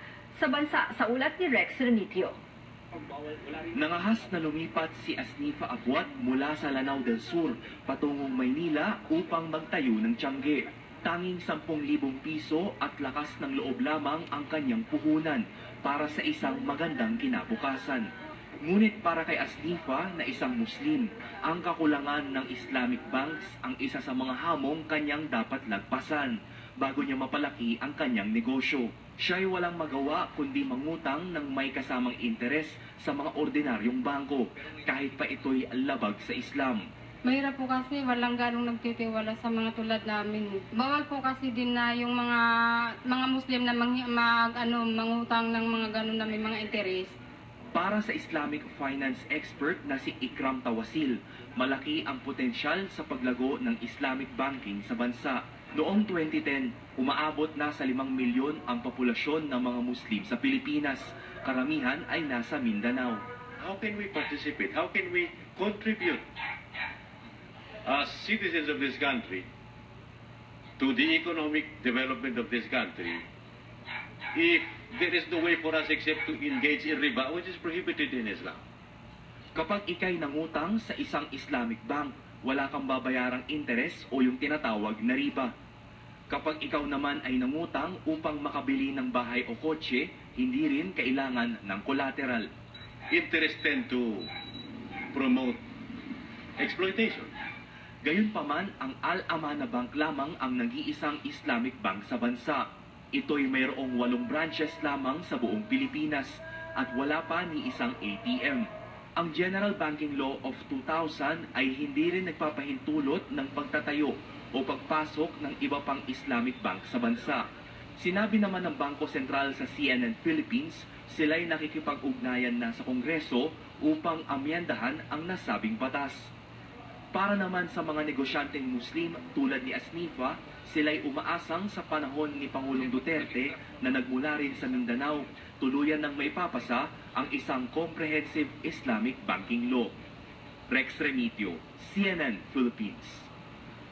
sa bansa sa ulat ni Rex Renitio. Nangahas na lumipat si Asnifa Abuat mula sa Lanao del Sur patungong Maynila upang magtayo ng tiyangge. Tanging 10,000 piso at lakas ng loob lamang ang kanyang puhunan para sa isang magandang kinabukasan. Ngunit para kay Asnifa na isang Muslim, ang kakulangan ng Islamic banks ang isa sa mga hamong kanyang dapat lagpasan bago niya mapalaki ang kanyang negosyo. Siya ay walang magawa kundi mangutang ng may kasamang interes sa mga ordinaryong bangko kahit pa ito'y labag sa Islam. Mahirap po kasi walang ganong nagtitiwala sa mga tulad namin. Bawal po kasi din na yung mga mga Muslim na mang, mag, ano, mangutang ng mga ganon na may mga interes. Para sa Islamic finance expert na si Ikram Tawasil, malaki ang potensyal sa paglago ng Islamic banking sa bansa. Noong 2010, umaabot na sa 5 milyon ang populasyon ng mga Muslim sa Pilipinas. Karamihan ay nasa Mindanao. How can we participate? How can we contribute as citizens of this country to the economic development of this country if there is no way for us except to engage in riba, which is prohibited in Islam? Kapag ikay nangutang sa isang Islamic bank, wala kang babayarang interes o yung tinatawag na riba. Kapag ikaw naman ay nangutang upang makabili ng bahay o kotse, hindi rin kailangan ng collateral. Interest tend to promote exploitation. Gayunpaman, ang Al-Amana Bank lamang ang nag-iisang Islamic bank sa bansa. Ito'y mayroong walong branches lamang sa buong Pilipinas at wala pa ni isang ATM. Ang General Banking Law of 2000 ay hindi rin nagpapahintulot ng pagtatayo o pagpasok ng iba pang Islamic bank sa bansa. Sinabi naman ng Bangko Sentral sa CNN Philippines, sila'y nakikipag-ugnayan na sa Kongreso upang amyendahan ang nasabing batas. Para naman sa mga negosyanteng Muslim tulad ni Asnifa, sila'y umaasang sa panahon ni Pangulong Duterte na nagmula rin sa Mindanao, tuluyan ng maipapasa ang isang comprehensive Islamic banking law. Rex Remitio, CNN Philippines.